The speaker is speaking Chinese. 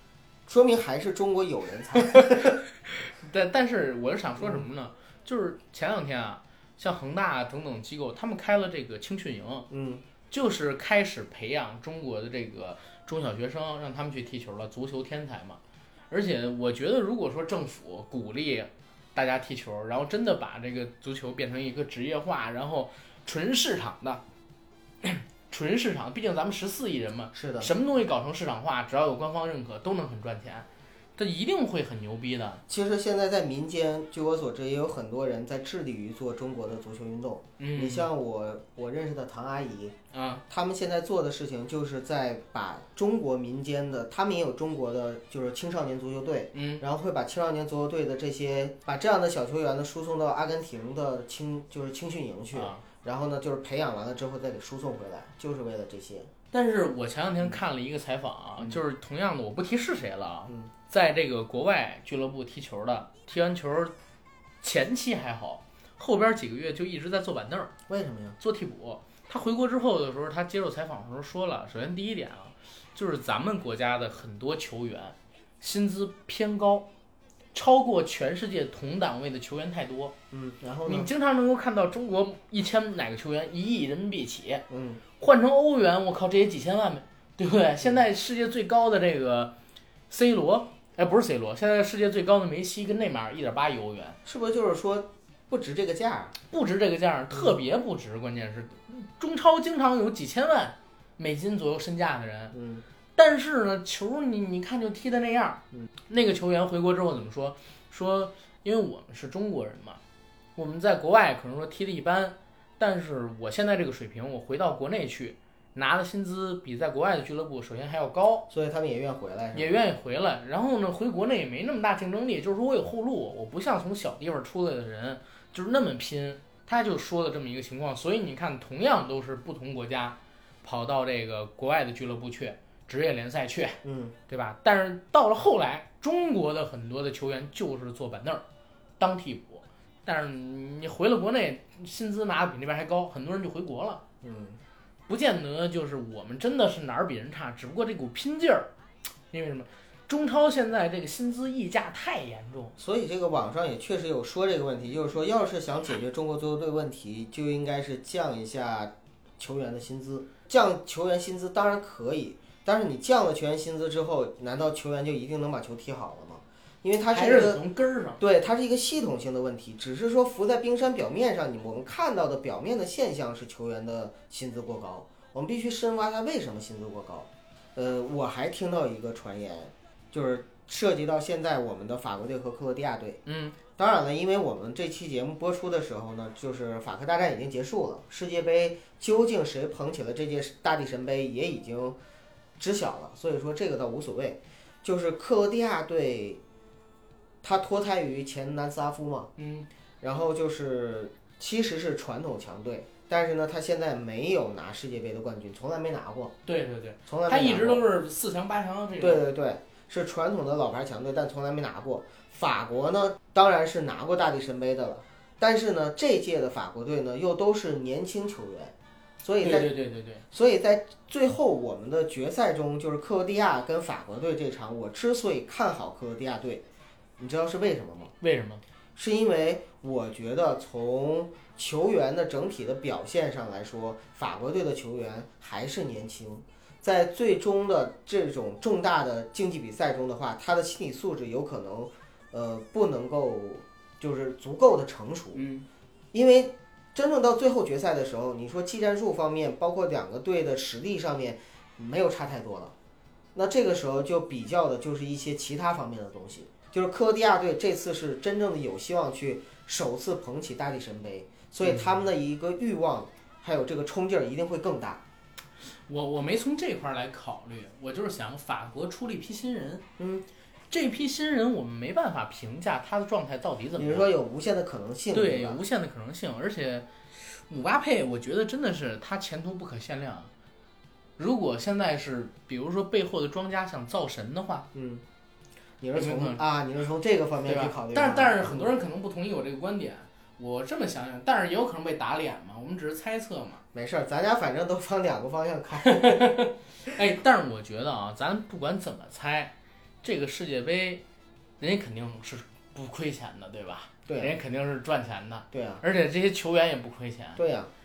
说明还是中国有人才。 但但是我是想说什嗯么呢？就是前两天啊，像恒大等等机构，他们开了这个青训营。嗯就是开始培养中国的这个中小学生，让他们去踢球了，足球天才嘛。而且我觉得，如果说政府鼓励大家踢球，然后真的把这个足球变成一个职业化，然后纯市场的，纯市场，毕竟咱们十四亿人嘛，，是的。什么东西搞成市场化，只要有官方认可，都能很赚钱，这一定会很牛逼的。其实现在在民间，据我所知，也有很多人在致力于做中国的足球运动。嗯，你像我，我认识的唐阿姨，啊，他们现在做的事情就是在把中国民间的，他们也有中国的就是青少年足球队，嗯然后会把青少年足球队的这些，把这样的小球员呢输送到阿根廷的青就是青训营去，啊。然后呢就是培养完了之后再给输送回来，就是为了这些。但是我前两嗯天看了一个采访啊，就是同样的，我不提是谁了啊，嗯在这个国外俱乐部踢球的，踢完球前期还好，后边几个月就一直在坐板凳儿为什么呀？做替补。他回国之后的时候，他接受采访的时候说了，首先第一点啊，就是咱们国家的很多球员薪资偏高，超过全世界同档位的球员太多。嗯，然后你呢？经常能够看到中国一千哪个球员一亿人民币起，嗯，换成欧元，我靠，这也几千万呗，对不对？现在世界最高的这个 C 罗，哎，不是 C 罗，现在世界最高的梅西跟内马尔一点八亿欧元，是不是就是说不值这个价儿？不值这个价儿，特别不值。关键是中超经常有几千万美金左右身价的人，嗯但是呢，球你你看就踢的那样。嗯，那个球员回国之后怎么说？说因为我们是中国人嘛，我们在国外可能说踢的一般，但是我现在这个水平，我回到国内去拿的薪资比在国外的俱乐部首先还要高，所以他们也愿回来，是吧也愿意回来。然后呢，回国内也没那么大竞争力，就是说我有后路，我不像从小地方出来的人就是那么拼。他就说了这么一个情况，所以你看，同样都是不同国家跑到这个国外的俱乐部去，职业联赛去，嗯，对吧？但是到了后来，中国的很多的球员就是坐板凳儿当替补，但是你回了国内，薪资拿的比那边还高，很多人就回国了。嗯，不见得就是我们真的是哪儿比人差，只不过这股拼劲儿，因为什么？中超现在这个薪资溢价太严重，所以这个网上也确实有说这个问题，就是说，要是想解决中国足球队问题，就应该是降一下球员的薪资。降球员薪资当然可以，但是你降了球员薪资之后，难道球员就一定能把球踢好了吗？因为它还是一是得个从根儿上。对，它是一个系统性的问题，只是说浮在冰山表面上，你我们看到的表面的现象是球员的薪资过高，我们必须深挖一下为什么薪资过高。呃，我还听到一个传言，就是涉及到现在我们的法国队和克罗地亚队。嗯，当然了，因为我们这期节目播出的时候呢，就是法科大战已经结束了，世界杯究竟谁捧起了这届大力神杯也已经知晓了，所以说这个倒无所谓。就是克罗地亚队，他脱胎于前南斯拉夫嘛，嗯，然后就是其实是传统强队，但是呢，他现在没有拿世界杯的冠军，从来没拿过，对对对，从来没他拿过一直都是四强八强这对个。对对，是传统的老牌强队，但从来没拿过。法国呢，当然是拿过大力神杯的了，但是呢，这届的法国队呢，又都是年轻球员，所以对在对对对对，所以在最后我们的决赛中，就是克罗地亚跟法国队这场，我之所以看好克罗地亚队，你知道是为什么吗？为什么？是因为我觉得从球员的整体的表现上来说，法国队的球员还是年轻，在最终的这种重大的竞技比赛中的话，他的心理素质有可能，呃，不能够就是足够的成熟，嗯，因为真正到最后决赛的时候，你说技战术方面，包括两个队的实力上面，没有差太多了。那这个时候就比较的就是一些其他方面的东西，就是克罗地亚队这次是真正的有希望去首次捧起大力神杯，所以他们嗯的一个欲望还有这个冲劲儿一定会更大。我我没从这块儿来考虑，我就是想法国出了一批新人，嗯，这批新人我们没办法评价他的状态到底怎么你样。是说有无限的可能性，对，有吧？无限的可能性。而且姆巴佩，我觉得真的是他前途不可限量。如果现在是比如说背后的庄家想造神的话，嗯，你是有没有可从能啊，你是从这个方面对去吧考虑？？啊嗯但是但是很多人可能不同意我这个观点。我这么想想，但是也有可能被打脸嘛，我们只是猜测嘛。没事儿，咱俩反正都往两个方 向看。哎，但是我觉得啊，咱不管怎么猜，这个世界杯，人家肯定是不亏钱的，对吧？对啊人家肯定是赚钱的，对啊，而且这些球员也不亏钱。对啊，